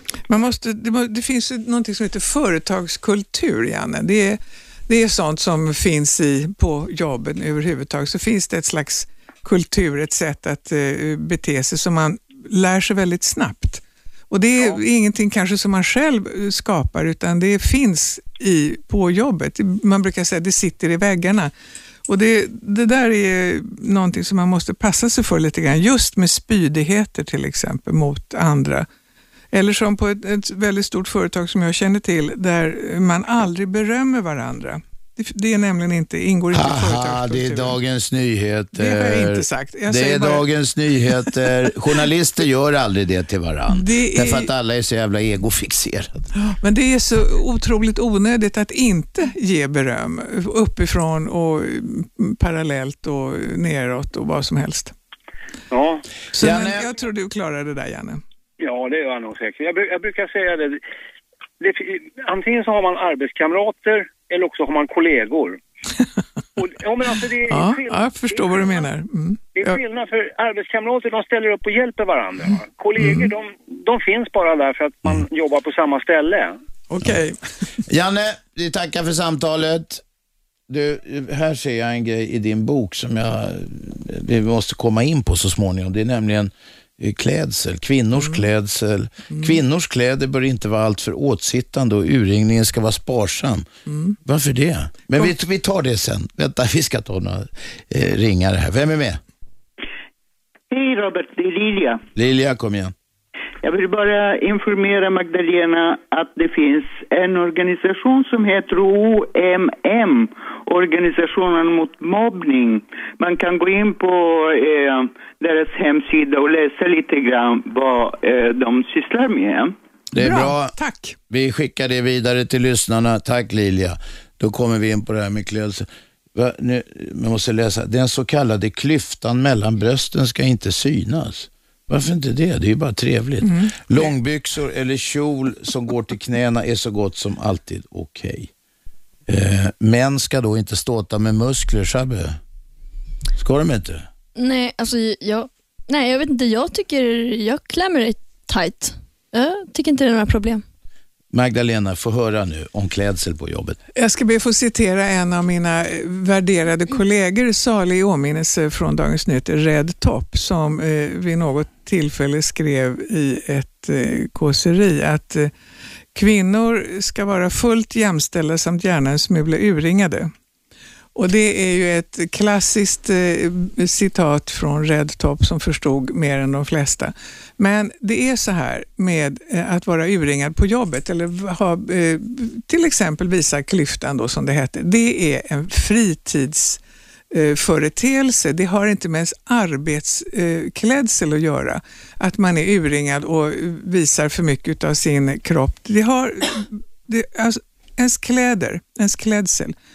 Man måste, det, det finns någonting som heter företagskultur, Janne. Det är, det är sånt som finns i, på jobben överhuvudtaget. Så finns det ett slags kultur, ett sätt att eh, bete sig som man lär sig väldigt snabbt. Och det är ingenting kanske som man själv eh, skapar, utan det finns i, på jobbet. Man brukar säga att det sitter i väggarna. Och det, det där är någonting som man måste passa sig för lite grann, just med spydigheter till exempel mot andra. Eller som på ett, ett väldigt stort företag som jag känner till, där man aldrig berömmer varandra. Det, det är nämligen inte, ingår inte i Haha, det är företagskulturen. Dagens Nyheter. Det har jag inte sagt. Jag det är bara- Dagens Nyheter. Journalister gör aldrig det till varandra. Det är- Därför att alla är så jävla egofixerade. Men det är så otroligt onödigt att inte ge beröm uppifrån och parallellt och neråt och vad som helst. Ja. Så Janne- men jag tror du klarar det där, Janne. Ja, det gör jag nog säkert. Jag, jag brukar säga det. det. Antingen så har man arbetskamrater eller också har man kollegor. Och, ja, men alltså det är Ja, skillnad. ja, jag förstår vad du menar. Mm. Det är skillnad för arbetskamrater, de ställer upp och hjälper varandra. va? Kollegor, de, de finns bara där för att man jobbar på samma ställe. Okej. Janne, vi tackar för samtalet. Du, här ser jag en grej i din bok som jag, vi måste komma in på så småningom. Det är nämligen klädsel, kvinnors klädsel. Kvinnors kläder bör inte vara alltför åtsittande och urringningen ska vara sparsam. Varför det? Men vi, vi tar det sen. Vänta, vi ska ta några eh, ringare här. Vem är med? Hej Robert, det är Lilja. Lilja, kom igen. Jag vill bara informera Magdalena att det finns en organisation som heter OMM, Organisationen mot mobbning. Man kan gå in på eh, deras hemsida och läsa lite grann vad eh, de sysslar med. Det är Bra, bra. tack. Vi skickar det vidare till lyssnarna. Tack Lilja. Då kommer vi in på det här med klädsel. Nu, jag måste läsa. Den så kallade klyftan mellan brösten ska inte synas. Varför inte det? Det är ju bara trevligt. Långbyxor eller kjol som går till knäna är så gott som alltid okej. Eh, män ska då inte ståta med muskler, Shabbe. Ska de inte? Nej, alltså jag, nej, jag vet inte. Jag tycker jag klär mig tight. Jag tycker inte det är några problem. Magdalena, få höra nu om klädsel på jobbet. Jag ska be att få citera en av mina eh, värderade kollegor, salig i åminnelse från Dagens Nyheter, Red Top, som eh, vid något tillfälle skrev i ett eh, kåseri att eh, kvinnor ska vara fullt jämställda samt gärna en smula urringade. Och Det är ju ett klassiskt eh, citat från Red Top som förstod mer än de flesta. Men det är så här med eh, att vara urringad på jobbet eller ha, eh, till exempel visa klyftan då som det heter. Det är en fritids eh, företeelse. Det har inte med ens arbetsklädsel eh, att göra. Att man är urringad och visar för mycket av sin kropp. Det har, det, alltså, ens kläder, ens klädsel